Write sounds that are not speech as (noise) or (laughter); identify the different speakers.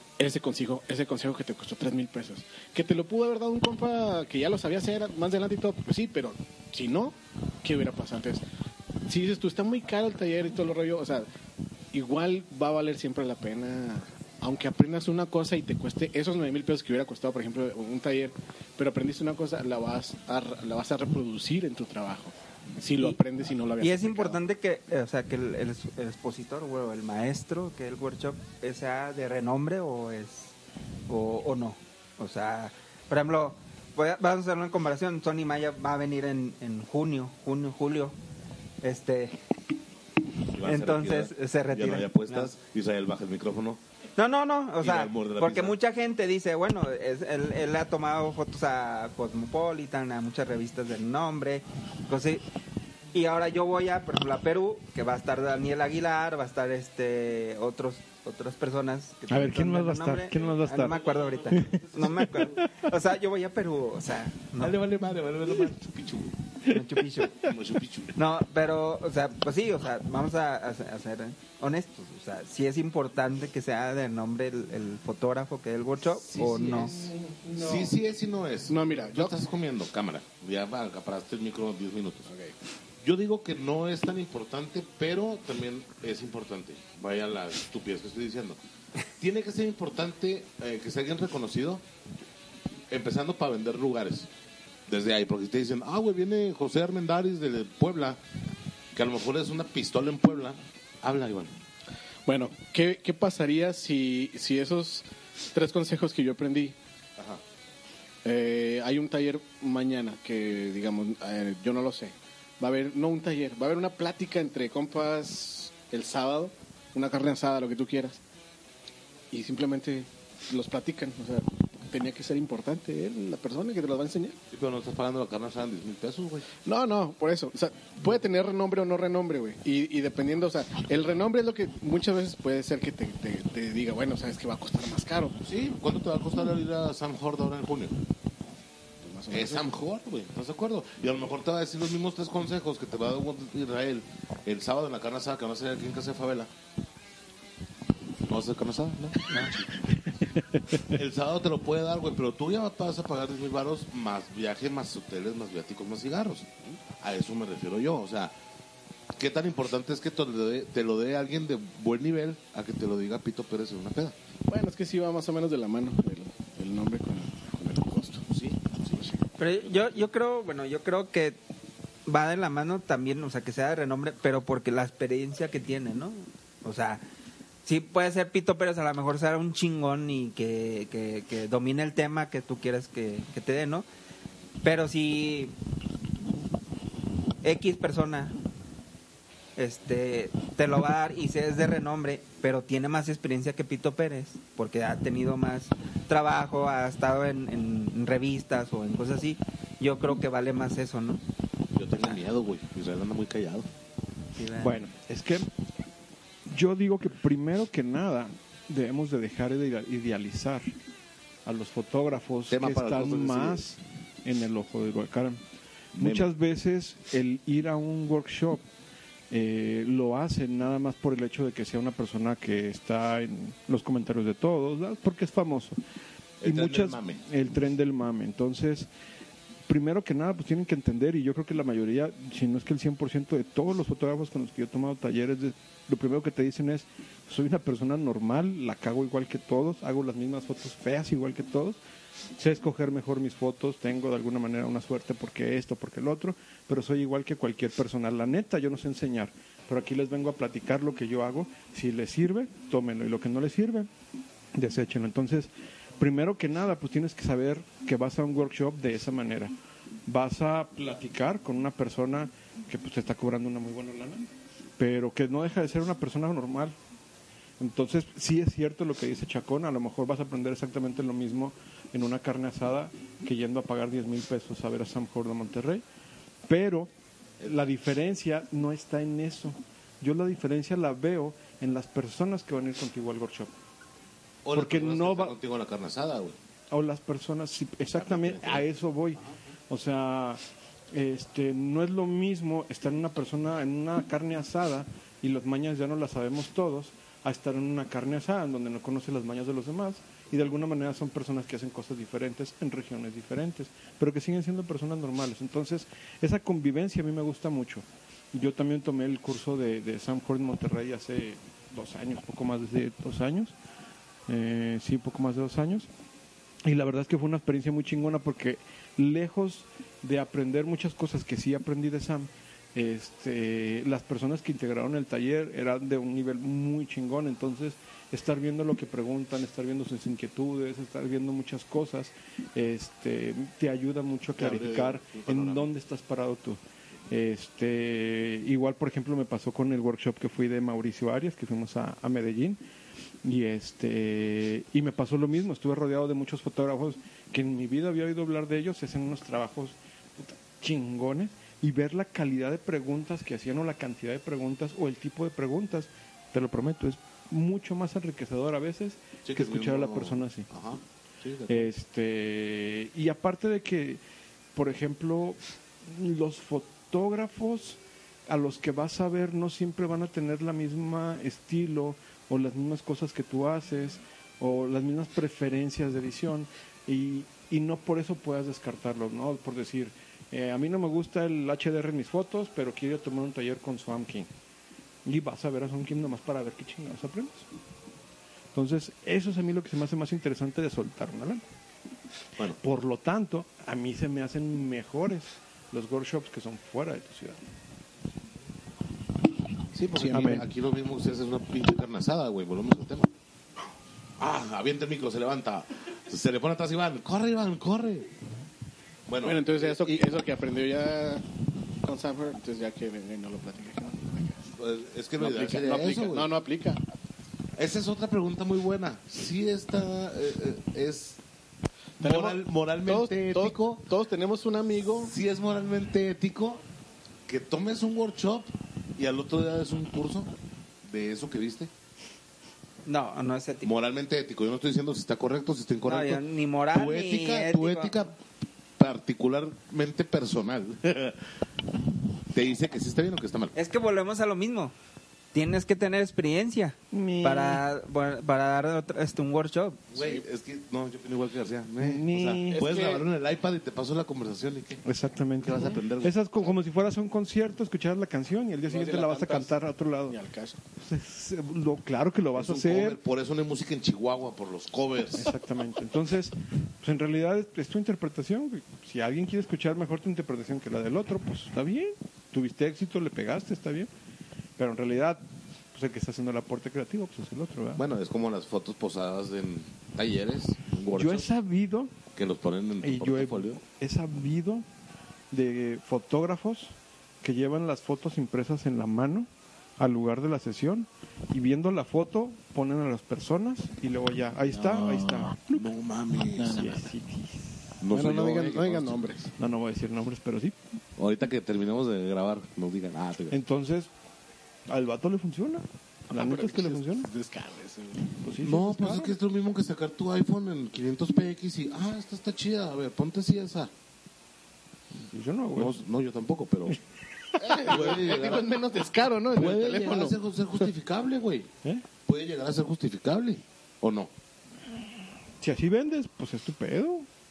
Speaker 1: ese consejo, ese consejo que te costó tres mil pesos? Que te lo pudo haber dado un compa que ya lo sabía hacer más adelante y todo, pues sí, pero si no, ¿qué hubiera pasado antes? Si dices tú, está muy caro el taller y todo lo rollo, o sea, igual va a valer siempre la pena, aunque aprendas una cosa y te cueste esos nueve mil pesos que hubiera costado, por ejemplo, un taller, pero aprendiste una cosa, la vas a, la vas a reproducir en tu trabajo. Si lo aprendes y no lo habías
Speaker 2: Y es
Speaker 1: aplicado.
Speaker 2: importante que, eh, o sea, que el, el- el expositor o el maestro, que el workshop eh, sea de renombre o es o, o no. O sea, por ejemplo, voy a- vamos a hacer una comparación. Sony Maya va a venir en, en junio, junio, julio. Este, Entonces, se retira.
Speaker 3: Ya no hay apuestas. Israel baja el micrófono.
Speaker 2: no, no, no. O
Speaker 3: Y
Speaker 2: sea,
Speaker 3: del borde de la
Speaker 2: porque
Speaker 3: pizarra.
Speaker 2: mucha gente dice, bueno, es- él, él ha tomado fotos a Cosmopolitan, a muchas revistas del nombre, cosas. Y ahora yo voy a, por ejemplo, a Perú, que va a estar Daniel Aguilar, va a estar este otros otras personas. que
Speaker 4: A ver, ¿quién
Speaker 2: no
Speaker 4: más va a
Speaker 2: el
Speaker 4: estar? ¿Quién más
Speaker 2: Ah,
Speaker 4: va a estar?
Speaker 2: No me acuerdo ahorita. No me acuerdo. O sea, yo voy a Perú, o sea, no,
Speaker 3: vale, madre, vale, vale, madre. Chupichu.
Speaker 2: Machu Picchu.
Speaker 3: Machu Picchu.
Speaker 2: No, pero, o sea, pues sí, o sea, vamos a, a- a ser honestos. O sea, sí es importante que sea de nombre el, el fotógrafo que dé el workshop o no.
Speaker 3: Sí, sí es y no es.
Speaker 1: No, mira,
Speaker 3: Yo
Speaker 1: yo
Speaker 3: estás comiendo, cámara. Ya va, acaparaste el micro 10 minutos. Yo digo que no es tan importante, pero también es importante. Vaya la estupidez que estoy diciendo. Tiene que ser importante eh, que sea alguien reconocido, empezando para vender lugares. Desde ahí, porque si te dicen, ah, güey, viene José Armendáriz de Puebla, que a lo mejor es una pistola en Puebla. Habla, Iván.
Speaker 1: Bueno, ¿qué, qué pasaría si, si esos tres consejos que yo aprendí?
Speaker 3: Ajá.
Speaker 1: eh, hay un taller mañana que, digamos, eh, yo no lo sé. Va a haber, no un taller, va a haber una plática entre compas el sábado, una carne asada, lo que tú quieras. Y simplemente los platican. O sea, tenía que ser importante él, la persona que te los va a enseñar.
Speaker 3: Sí, pero no estás pagando la carne asada en 10 mil pesos, güey.
Speaker 1: No, no, por eso. O sea, puede tener renombre o no renombre, güey. Y, y dependiendo, o sea, el renombre es lo que muchas veces puede ser que te, te- te diga, bueno, sabes que va a costar más caro.
Speaker 3: Sí, ¿cuánto te va a costar ir a Sam Horde ahora en junio?
Speaker 1: Pues más o menos.
Speaker 3: Es Sam Horde, güey, ¿estás de acuerdo? Y a lo mejor te va a decir los mismos tres consejos que te va a dar Israel el sábado en la carne asada, que no sé aquí en casa de Favela. ¿No vas a hacer carne asada?
Speaker 1: (laughs)
Speaker 3: ¿No? el sábado te lo puede dar, güey, pero tú ya vas a pagar 10 mil baros más viaje, más hoteles, más viáticos, más cigarros. A eso me refiero yo, o sea, ¿qué tan importante es que te lo dé, te lo dé alguien de buen nivel a que te lo diga Pito Pérez en una peda?
Speaker 1: Bueno, es que sí va más o menos de la mano el, el nombre con, con el costo. Sí, sí.
Speaker 2: Pero yo, yo creo, bueno, yo creo que va de la mano también, o sea, que sea de renombre, pero porque la experiencia que tiene, ¿no? O sea, sí puede ser Pito Pérez, a lo mejor será un chingón y que, que, que domine el tema que tú quieres que, que te dé, ¿no? Pero si X persona este te lo va a dar y se es de renombre, pero tiene más experiencia que Pito Pérez, porque ha tenido más trabajo, ha estado en, en revistas o en cosas así. Yo creo que vale más eso, ¿no?
Speaker 3: Yo tengo miedo, güey, Israel anda muy callado.
Speaker 2: Sí, ¿verdad?
Speaker 4: Bueno, es que yo digo que primero que nada debemos de dejar de ide- idealizar a los fotógrafos
Speaker 3: Tema
Speaker 4: que
Speaker 3: para los dos,
Speaker 4: están
Speaker 3: es decir,
Speaker 4: más en el ojo del huracán. Muchas veces el ir a un workshop eh, lo hacen nada más por el hecho de que sea una persona que está en los comentarios de todos, ¿verdad? porque es famoso.
Speaker 3: El
Speaker 4: y
Speaker 3: tren del
Speaker 4: muchas
Speaker 3: mame.
Speaker 4: el tren del mame. Entonces, primero que nada, pues tienen que entender, y yo creo que la mayoría, si no es que el 100% de todos los fotógrafos con los que yo he tomado talleres, de- lo primero que te dicen es, soy una persona normal, la cago igual que todos, hago las mismas fotos feas igual que todos, sé escoger mejor mis fotos, tengo de alguna manera una suerte porque esto, porque el otro, pero soy igual que cualquier persona. La neta, yo no sé enseñar, pero aquí les vengo a platicar lo que yo hago, si les sirve, tómenlo, y lo que no les sirve, deséchenlo. Entonces, primero que nada, pues tienes que saber que vas a un workshop de esa manera. Vas a platicar con una persona que pues te está cobrando una muy buena lana, pero que no deja de ser una persona normal. Entonces, sí es cierto lo que dice Chacón, a lo mejor vas a aprender exactamente lo mismo en una carne asada que yendo a pagar 10 mil pesos a ver a Sam Jordan Monterrey, pero la diferencia no está en eso. Yo la diferencia la veo en las personas que van a ir contigo al workshop.
Speaker 3: O las
Speaker 4: Porque
Speaker 3: personas
Speaker 4: no
Speaker 3: que están
Speaker 4: va-
Speaker 3: contigo en la carne asada, güey.
Speaker 4: O las personas, sí, exactamente, a eso voy. O sea, este, no es lo mismo estar en una persona, en una carne asada, y las mañas ya no las sabemos todos, a estar en una carne asada en donde no conoces las mañas de los demás, y de alguna manera son personas que hacen cosas diferentes en regiones diferentes, pero que siguen siendo personas normales. Entonces, esa convivencia a mí me gusta mucho. Yo también tomé el curso de, de Sam Ford en Monterrey hace dos años, poco más de dos años. Eh, sí, poco más de dos años. Y la verdad es que fue una experiencia muy chingona porque lejos de aprender muchas cosas que sí aprendí de Sam, este, las personas que integraron el taller eran de un nivel muy chingón, entonces estar viendo lo que preguntan, estar viendo sus inquietudes, estar viendo muchas cosas, este, te ayuda mucho a
Speaker 3: Te abre
Speaker 4: clarificar
Speaker 3: un panorama.
Speaker 4: en dónde estás parado tú. Este, igual, por ejemplo, me pasó con el workshop que fui de Mauricio Arias, que fuimos a- a Medellín, y este y me pasó lo mismo, estuve rodeado de muchos fotógrafos que en mi vida había oído hablar de ellos, y hacen unos trabajos puta, chingones y ver la calidad de preguntas que hacían o la cantidad de preguntas o el tipo de preguntas, te lo prometo, es mucho más enriquecedor a veces
Speaker 3: Sí,
Speaker 4: que
Speaker 3: es
Speaker 4: escuchar a la
Speaker 3: mismo-
Speaker 4: persona así. Eh,
Speaker 3: Ajá. Sí, de-
Speaker 4: Este, y aparte de que, por ejemplo, los fotógrafos a los que vas a ver no siempre van a tener la misma estilo o las mismas cosas que tú haces o las mismas preferencias de edición y, y no por eso puedas descartarlos, ¿no? Por decir, eh, a mí no me gusta el HDR en mis fotos, pero quiero tomar un taller con Swam King. Y vas a ver a Swam King nomás para ver qué chingados aprendes. Entonces, eso es a mí lo que se me hace más interesante de soltar una lana.
Speaker 3: Bueno.
Speaker 4: Por lo tanto, a mí se me hacen mejores los workshops que son fuera de tu ciudad.
Speaker 3: Sí, porque aquí,
Speaker 1: Sí,
Speaker 4: pues, amén.
Speaker 3: aquí lo mismo que ustedes es una pinche carne asada, güey. Volvemos al tema. Ah, avienta el micro, se levanta. Se le pone atrás Iván. Corre, Iván, corre. Bueno,
Speaker 1: Bueno, entonces eso, eso que aprendió ya con Sanford, entonces ya que venga y no lo platique.
Speaker 3: pues, es que
Speaker 1: No
Speaker 3: lo ideal
Speaker 1: aplica,
Speaker 3: sería
Speaker 1: no aplica.
Speaker 3: eso, güey.
Speaker 1: No, no aplica.
Speaker 3: Esa es otra pregunta muy buena. Si esta eh, eh, es
Speaker 1: Tenemos-
Speaker 3: moral- moralmente
Speaker 1: todos,
Speaker 3: ético.
Speaker 1: todos- todos tenemos un amigo.
Speaker 3: si es moralmente ético que tomes un workshop y al otro día des un curso de eso que viste.
Speaker 2: No, no es ético.
Speaker 3: Moralmente ético. Yo no estoy diciendo si está correcto, si está incorrecto.
Speaker 2: No, yo ni moral,
Speaker 3: tu
Speaker 2: ni
Speaker 3: ética,
Speaker 2: ético.
Speaker 3: tu ética particularmente personal (laughs) te dice que sí está bien o que está mal.
Speaker 2: Es que volvemos a lo mismo. Tienes que tener experiencia para, para dar otro- este, un workshop.
Speaker 3: Güey, es que no, yo opino igual que García. Me-
Speaker 4: Ni-
Speaker 3: o sea,
Speaker 4: Es
Speaker 3: puedes
Speaker 1: que-
Speaker 3: grabar en el iPad y te paso la conversación y qué.
Speaker 4: Exactamente.
Speaker 3: ¿Qué vas a aprender, güey?
Speaker 4: Esas co- como si fueras a un concierto, escucharas la canción y al día
Speaker 1: No,
Speaker 4: siguiente
Speaker 1: si
Speaker 4: la,
Speaker 1: la
Speaker 4: vas a
Speaker 1: cantas.
Speaker 4: cantar a otro lado.
Speaker 1: Ni al caso.
Speaker 4: Es- es- lo, claro que lo vas
Speaker 3: Es
Speaker 4: a
Speaker 3: un
Speaker 4: hacer.
Speaker 3: cover, por eso no hay música en Chihuahua, por los
Speaker 4: (laughs)
Speaker 3: covers.
Speaker 4: Exactamente. Entonces, pues en realidad es, es tu interpretación. güey. Si alguien quiere escuchar mejor tu interpretación que la del otro, pues está bien. Tuviste éxito, le pegaste, está bien. Pero en realidad, pues el que está haciendo el aporte creativo, pues es el otro, ¿verdad?
Speaker 3: Bueno, es como las fotos posadas en talleres, en
Speaker 4: yo he
Speaker 3: workshops,
Speaker 4: sabido,
Speaker 3: que los ponen en tu
Speaker 4: y yo he,
Speaker 3: portafolio.
Speaker 4: he sabido de fotógrafos que llevan las fotos impresas en la mano al lugar de la sesión y viendo la foto ponen a las personas y luego ya, ahí está, ahí está.
Speaker 3: No mames.
Speaker 4: Sí, sí, sí.
Speaker 3: No,
Speaker 1: Bueno,
Speaker 3: soy
Speaker 1: no
Speaker 3: yo,
Speaker 1: digan,
Speaker 3: eh,
Speaker 1: no digan
Speaker 3: conste.
Speaker 1: nombres.
Speaker 4: No, no voy a decir nombres, pero sí.
Speaker 3: Ahorita que terminemos de grabar, nos digan. Ah, te-
Speaker 4: Entonces, al vato le funciona. La neta es que le funciona.
Speaker 1: Descaro eso, güey.
Speaker 4: Pues sí, sí,
Speaker 3: No, Ah,
Speaker 4: sí,
Speaker 3: pues es
Speaker 4: claro.
Speaker 3: que es lo mismo que sacar tu iPhone en 500px y, ah, esta está chida, a ver, ponte así esa.
Speaker 4: Yo no, güey.
Speaker 3: No, no, yo tampoco,
Speaker 4: (laughs)
Speaker 3: pero... puede llegar
Speaker 1: Digo,
Speaker 3: a,
Speaker 1: es menos descaro, ¿no? En el
Speaker 3: puede llegar
Speaker 1: teléfono.
Speaker 3: a ser, ser justificable, güey.
Speaker 4: ¿Eh?
Speaker 3: Puede llegar a ser justificable, ¿o no?
Speaker 4: Si así vendes, pues es tu pedo.